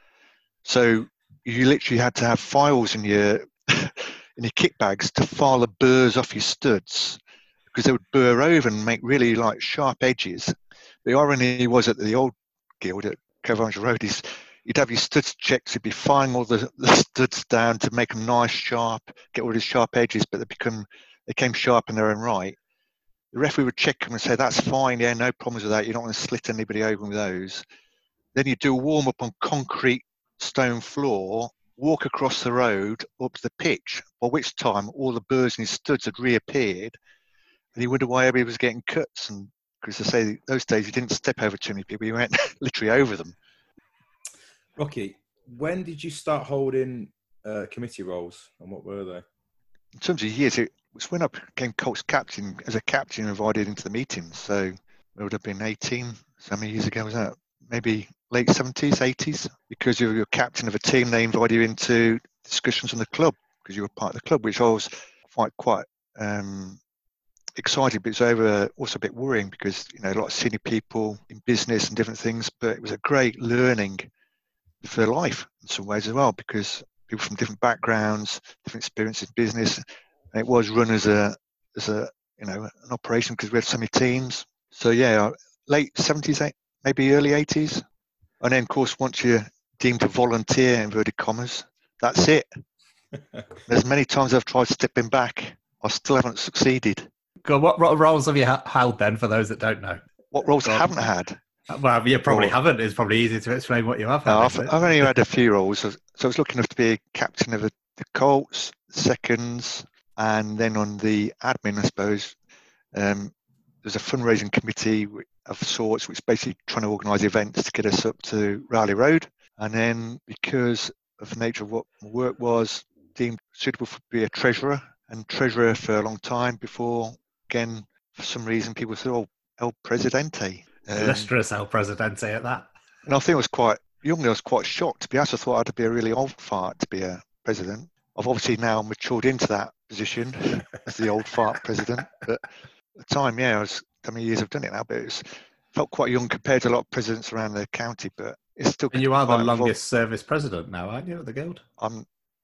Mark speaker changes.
Speaker 1: so you literally had to have files in your in your kit bags to file the burrs off your studs because they would burr over and make really like sharp edges. The irony was that the old guild at Cove Road is you'd have your studs checked, you'd be filing all the, the studs down to make them nice, sharp, get all these sharp edges, but they become they came sharp in their own right the referee would check them and say, that's fine, yeah, no problems with that. You don't want to slit anybody open with those. Then you do a warm up on concrete stone floor, walk across the road up to the pitch, by which time all the burrs and studs had reappeared. And you wonder why everybody was getting cuts. And because I say those days you didn't step over too many people, you went literally over them.
Speaker 2: Rocky, when did you start holding uh, committee roles and what were they?
Speaker 1: In terms of years, it, was when I became Colts captain as a captain invited into the meetings. So it would have been 18. So many years ago was that? Maybe late 70s, 80s. Because you were captain of a team, they invited you into discussions on the club because you were part of the club, which I was quite quite um, excited, but it's over also a bit worrying because you know a lot of senior people in business and different things. But it was a great learning for life in some ways as well because people from different backgrounds, different experiences in business, it was run as a as a you know an operation because we had so many teams. So yeah, late seventies, maybe early eighties, and then of course once you're deemed to volunteer inverted commas, that's it. There's many times I've tried stepping back, I still haven't succeeded.
Speaker 3: God, what, what roles have you held then? For those that don't know,
Speaker 1: what roles I haven't had?
Speaker 3: Well, you probably or, haven't. It's probably easy to explain what you have.
Speaker 1: Had, no, I've, I've, only had a few roles. So I was lucky enough to be a captain of the Colts, seconds, and then on the admin, I suppose, um, there's a fundraising committee of sorts, which is basically trying to organise events to get us up to Raleigh Road. And then because of the nature of what my work was, deemed suitable for be a treasurer and treasurer for a long time before, again, for some reason, people said, oh, El Presidente.
Speaker 3: Um, Illustrious El Presidente at that.
Speaker 1: And I think I was quite young, I was quite shocked. To be honest, I thought I'd be a really old fart to be a president. I've obviously now matured into that position as the old fart president. But at the time, yeah, I was how many years I've done it now, but it's felt quite young compared to a lot of presidents around the county. But it's still.
Speaker 3: And you are the longest involved. service president now, aren't you, at the guild?
Speaker 1: I'm